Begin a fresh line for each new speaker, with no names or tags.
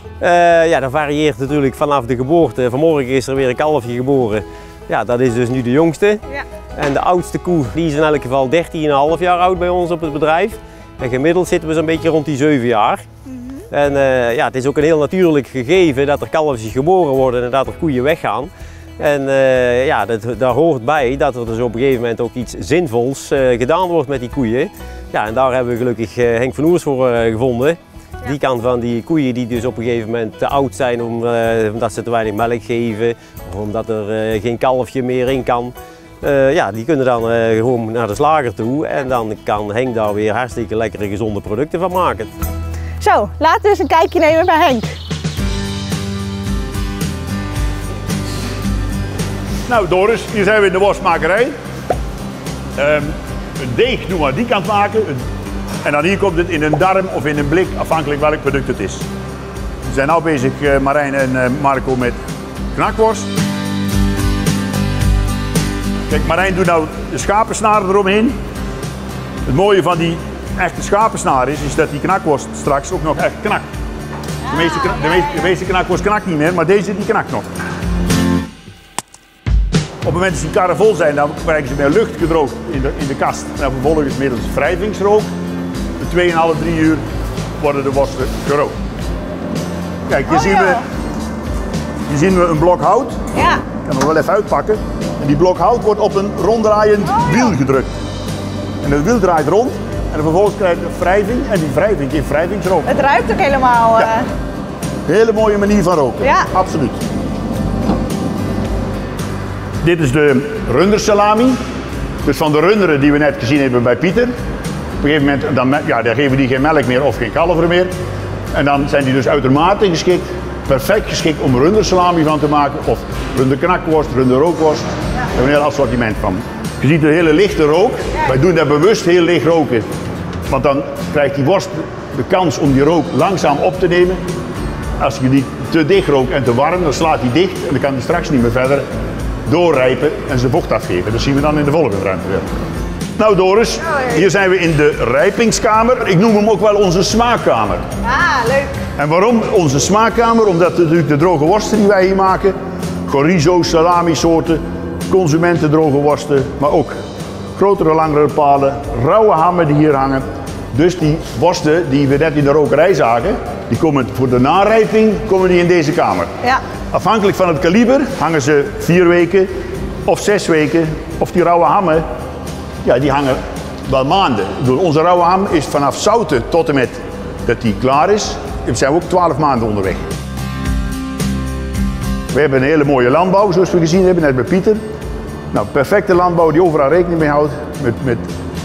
Eh, ja, dat varieert natuurlijk vanaf de geboorte. Vanmorgen is er weer een kalfje geboren. Ja, dat is dus nu de jongste.
Ja.
En de oudste koe die is in elk geval 13,5 jaar oud bij ons op het bedrijf. En gemiddeld zitten we zo'n beetje rond die 7 jaar. En eh, ja, het is ook een heel natuurlijk gegeven dat er kalfjes geboren worden en dat er koeien weggaan. En eh, ja, dat, daar hoort bij dat er dus op een gegeven moment ook iets zinvols gedaan wordt met die koeien. Ja, en daar hebben we gelukkig Henk van Oers voor eh, Die kan van die koeien die dus op een gegeven moment te oud zijn om, eh, omdat ze te weinig melk geven of omdat er eh, geen kalfje meer in kan. eh, ja, die kunnen dan eh, gewoon naar de slager toe en dan kan Henk daar weer hartstikke lekkere gezonde producten van maken.
Zo, laten we eens een kijkje nemen bij Henk.
Nou Doris, hier zijn we in de worstmakerij. Ehm, een deeg doen we aan die kant maken. En dan hier komt het in een darm of in een blik, afhankelijk welk product het is. We zijn nu bezig, eh, Marijn en eh, Marco, met knakworst. Kijk, Marijn doet nou de schapensnaren eromheen. Het mooie van die echte schapensnaar is, is dat die knakworst straks ook nog echt knakt. De meeste, de meeste, de meeste knakworst knakt niet meer, maar deze die knakt nog. Op het moment dat die karren vol zijn, dan brengen ze met lucht gedroogd in de, in de kast. En vervolgens middels wrijvingsrook, 2,5, 3 uur, worden de worsten gerookt. Kijk, hier,
Oh,
zien,
ja.
we, hier zien we een blok hout.
Ja.
Ik kan hem wel even uitpakken. En die blok hout wordt op een ronddraaiend
Oh, ja.
wiel gedrukt. En het wiel draait rond en vervolgens krijg je wrijving. En die wrijving geeft wrijvingsrook.
Het ruikt ook helemaal.
Ja.
eh,
Hele mooie manier van roken.
Ja.
Absoluut. Dit is de rundersalami. Dus van de runderen die we net gezien hebben bij Pieter. Op een gegeven moment dan, ja, dan geven die geen melk meer of geen kalver meer. En dan zijn die dus uitermate geschikt, perfect geschikt om rundersalami van te maken. Of runderknakworst, runderrookworst. Daar hebben we een heel assortiment van. Je ziet een hele lichte rook. Wij doen dat bewust heel licht roken. Want dan krijgt die worst de kans om die rook langzaam op te nemen. Als je die te dicht rookt en te warm, dan slaat die dicht en dan kan die straks niet meer verder doorrijpen en zijn vocht afgeven. Dat zien we dan in de volgende ruimte weer. Nou Doris, hier zijn we in de rijpingskamer. Ik noem hem ook wel onze smaakkamer.
Ah, leuk.
En waarom onze smaakkamer? Omdat natuurlijk de droge worsten die wij hier maken, chorizo, salami soorten, consumenten droge worsten, maar ook grotere, langere palen, rauwe hammen die hier hangen. Dus die worsten die we net in de rokerij zagen, die komen voor de narijping komen die in deze kamer.
Ja.
Afhankelijk van het kaliber hangen ze vier weken of zes weken. Of die rauwe hammen, ja, die hangen wel maanden. Bedoel, onze rauwe ham is vanaf zouten tot en met dat die klaar is, zijn we ook twaalf maanden onderweg. We hebben een hele mooie landbouw, zoals we gezien hebben, net bij Pieter. Nou, perfecte landbouw die overal rekening mee houdt met, met